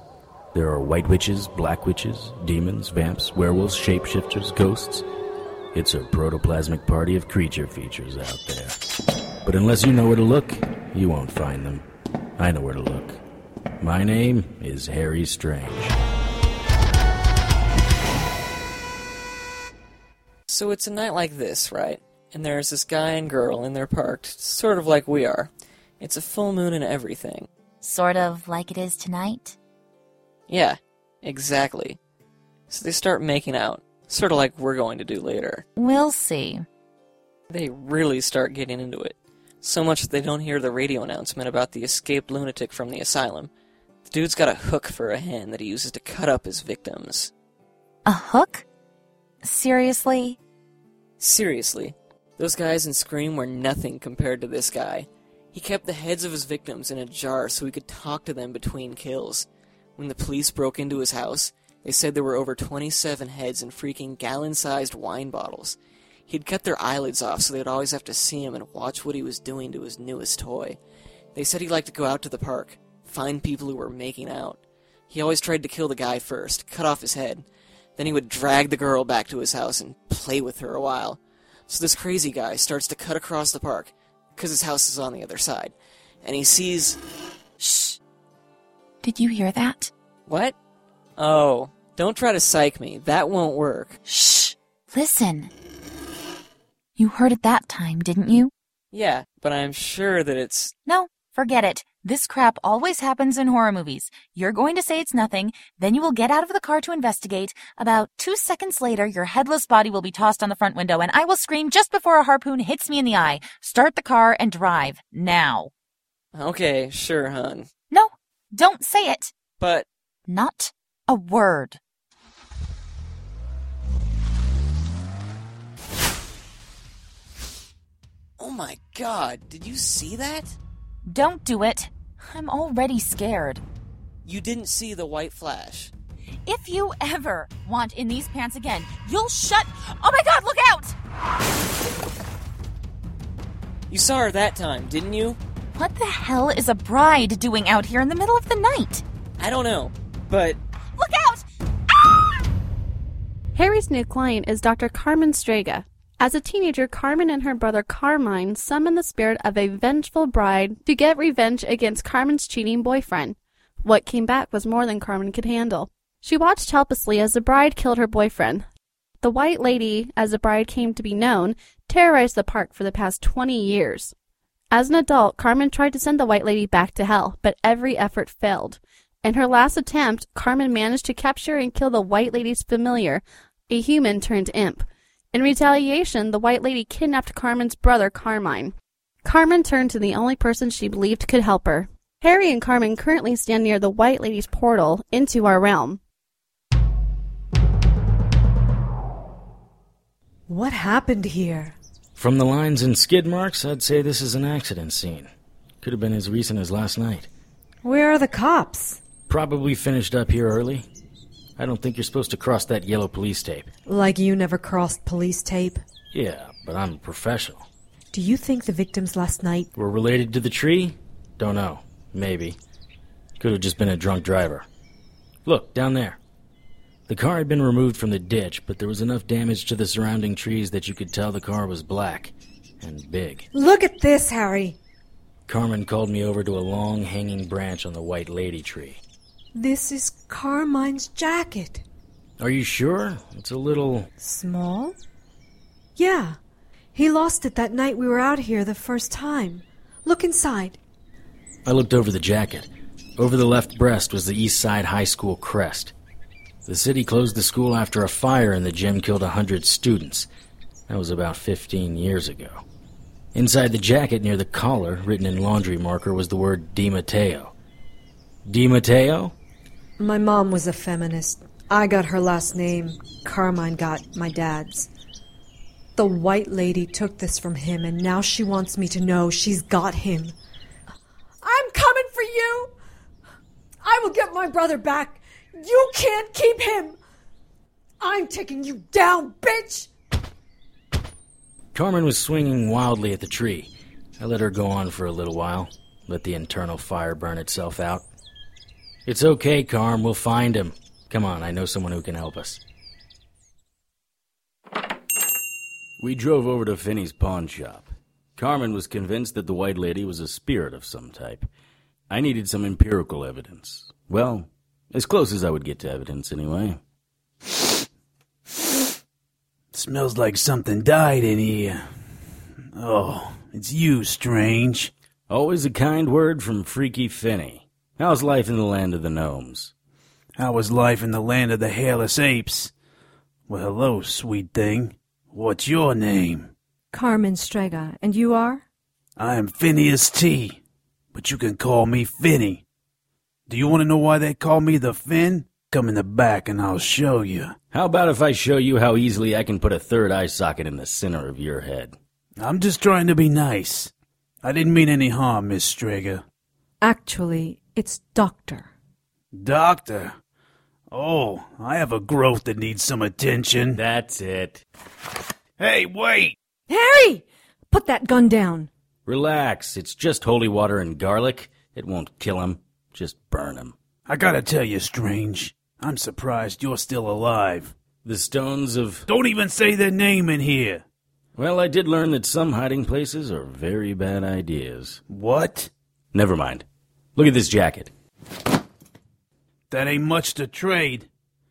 There are white witches, black witches, demons, vamps, werewolves, shapeshifters, ghosts. It's a protoplasmic party of creature features out there. But unless you know where to look, you won't find them. I know where to look. My name is Harry Strange. So it's a night like this, right? And there's this guy and girl, and they're parked, sort of like we are. It's a full moon and everything. Sort of like it is tonight? Yeah, exactly. So they start making out, sort of like we're going to do later. We'll see. They really start getting into it. So much that they don't hear the radio announcement about the escaped lunatic from the asylum. The dude's got a hook for a hand that he uses to cut up his victims. A hook? Seriously? Seriously, those guys in Scream were nothing compared to this guy. He kept the heads of his victims in a jar so he could talk to them between kills. When the police broke into his house, they said there were over 27 heads in freaking gallon sized wine bottles. He'd cut their eyelids off so they'd always have to see him and watch what he was doing to his newest toy. They said he liked to go out to the park, find people who were making out. He always tried to kill the guy first, cut off his head. Then he would drag the girl back to his house and play with her a while. So this crazy guy starts to cut across the park, because his house is on the other side. And he sees. Shh. Did you hear that? What? Oh, don't try to psych me. That won't work. Shh. Listen. You heard it that time, didn't you? Yeah, but I'm sure that it's. No, forget it. This crap always happens in horror movies. You're going to say it's nothing, then you will get out of the car to investigate. About two seconds later, your headless body will be tossed on the front window, and I will scream just before a harpoon hits me in the eye. Start the car and drive. Now. Okay, sure, hun. No, don't say it. But. Not a word. Oh my god, did you see that? Don't do it. I'm already scared. You didn't see the white flash. If you ever want in these pants again, you'll shut. Oh my god, look out! You saw her that time, didn't you? What the hell is a bride doing out here in the middle of the night? I don't know, but Look out! Harry's new client is Dr. Carmen Strega. As a teenager, Carmen and her brother Carmine summon the spirit of a vengeful bride to get revenge against Carmen's cheating boyfriend. What came back was more than Carmen could handle. She watched helplessly as the bride killed her boyfriend. The White Lady, as the bride came to be known, terrorized the park for the past 20 years. As an adult, Carmen tried to send the White Lady back to hell, but every effort failed. In her last attempt, Carmen managed to capture and kill the White Lady's familiar, a human turned imp. In retaliation, the White Lady kidnapped Carmen's brother, Carmine. Carmen turned to the only person she believed could help her. Harry and Carmen currently stand near the White Lady's portal into our realm. What happened here? From the lines and skid marks, I'd say this is an accident scene. Could have been as recent as last night. Where are the cops? Probably finished up here early. I don't think you're supposed to cross that yellow police tape. Like you never crossed police tape. Yeah, but I'm a professional. Do you think the victims last night? We're related to the tree? Don't know. Maybe. Could have just been a drunk driver. Look, down there. The car had been removed from the ditch, but there was enough damage to the surrounding trees that you could tell the car was black and big. Look at this, Harry. Carmen called me over to a long hanging branch on the white lady tree. This is Carmine's jacket. Are you sure? It's a little. Small? Yeah. He lost it that night we were out here the first time. Look inside. I looked over the jacket. Over the left breast was the East Side High School crest. The city closed the school after a fire in the gym killed a hundred students. That was about 15 years ago. Inside the jacket near the collar, written in laundry marker, was the word Di Matteo. Di Matteo? My mom was a feminist. I got her last name. Carmine got my dad's. The white lady took this from him, and now she wants me to know she's got him. I'm coming for you! I will get my brother back! You can't keep him! I'm taking you down, bitch! Carmen was swinging wildly at the tree. I let her go on for a little while, let the internal fire burn itself out. It's okay, Carm, we'll find him. Come on, I know someone who can help us. We drove over to Finney's pawn shop. Carmen was convinced that the white lady was a spirit of some type. I needed some empirical evidence. Well, as close as I would get to evidence, anyway. Smells like something died in here. Oh, it's you, Strange. Always a kind word from Freaky Finney. How's life in the land of the gnomes? How is life in the land of the hairless apes? Well, hello, sweet thing. What's your name? Carmen Strega, and you are? I am Phineas T, but you can call me Finny. Do you want to know why they call me the Finn? Come in the back and I'll show you. How about if I show you how easily I can put a third eye socket in the center of your head? I'm just trying to be nice. I didn't mean any harm, Miss Strager. Actually, it's Doctor. Doctor? Oh, I have a growth that needs some attention. That's it. Hey, wait! Harry! Put that gun down. Relax, it's just holy water and garlic. It won't kill him, just burn him. I gotta tell you, Strange, I'm surprised you're still alive. The stones of. Don't even say their name in here! Well, I did learn that some hiding places are very bad ideas. What? Never mind. Look at this jacket. That ain't much to trade.